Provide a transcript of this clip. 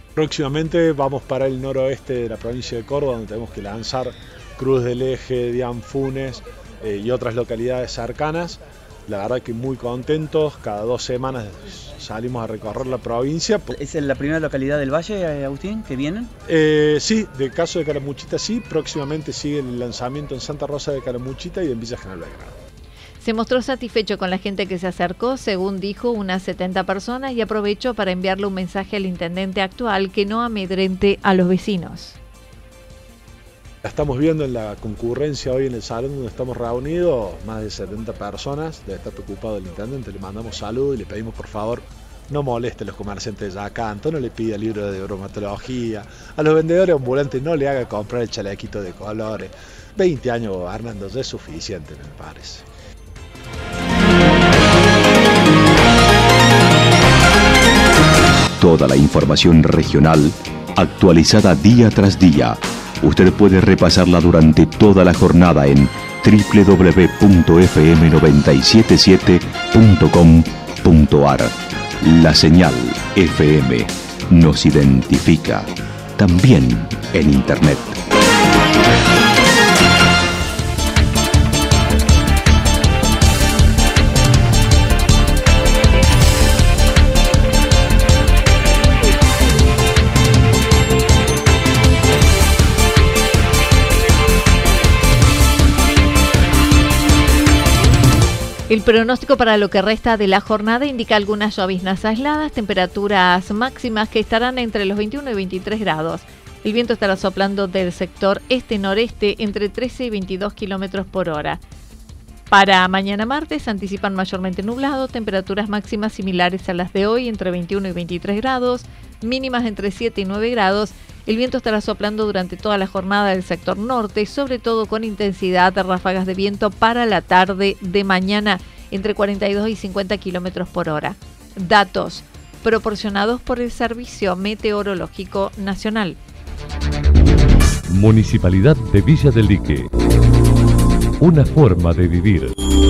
Próximamente vamos para el noroeste de la provincia de Córdoba, donde tenemos que lanzar Cruz del Eje, Dianfunes eh, y otras localidades cercanas. La verdad que muy contentos, cada dos semanas salimos a recorrer la provincia. ¿Es la primera localidad del Valle, eh, Agustín, que vienen? Eh, sí, del caso de Caramuchita sí, próximamente sigue el lanzamiento en Santa Rosa de Caramuchita y en Villa General Belgrano. Se mostró satisfecho con la gente que se acercó, según dijo, unas 70 personas y aprovechó para enviarle un mensaje al intendente actual que no amedrente a los vecinos. La estamos viendo en la concurrencia hoy en el salón donde estamos reunidos, más de 70 personas, debe estar preocupado el intendente, le mandamos salud y le pedimos por favor no moleste a los comerciantes de Yacanto, no le pida libro de bromatología, a los vendedores ambulantes no le haga comprar el chalequito de colores. 20 años gobernando ya es suficiente, me parece. Toda la información regional actualizada día tras día Usted puede repasarla durante toda la jornada en www.fm977.com.ar. La señal FM nos identifica también en Internet. El pronóstico para lo que resta de la jornada indica algunas lloviznas aisladas, temperaturas máximas que estarán entre los 21 y 23 grados. El viento estará soplando del sector este-noreste entre 13 y 22 kilómetros por hora. Para mañana martes anticipan mayormente nublado, temperaturas máximas similares a las de hoy entre 21 y 23 grados, mínimas entre 7 y 9 grados el viento estará soplando durante toda la jornada del sector norte, sobre todo con intensidad de ráfagas de viento para la tarde de mañana entre 42 y 50 kilómetros por hora. Datos proporcionados por el Servicio Meteorológico Nacional. Municipalidad de Villa del Lique. Una forma de vivir.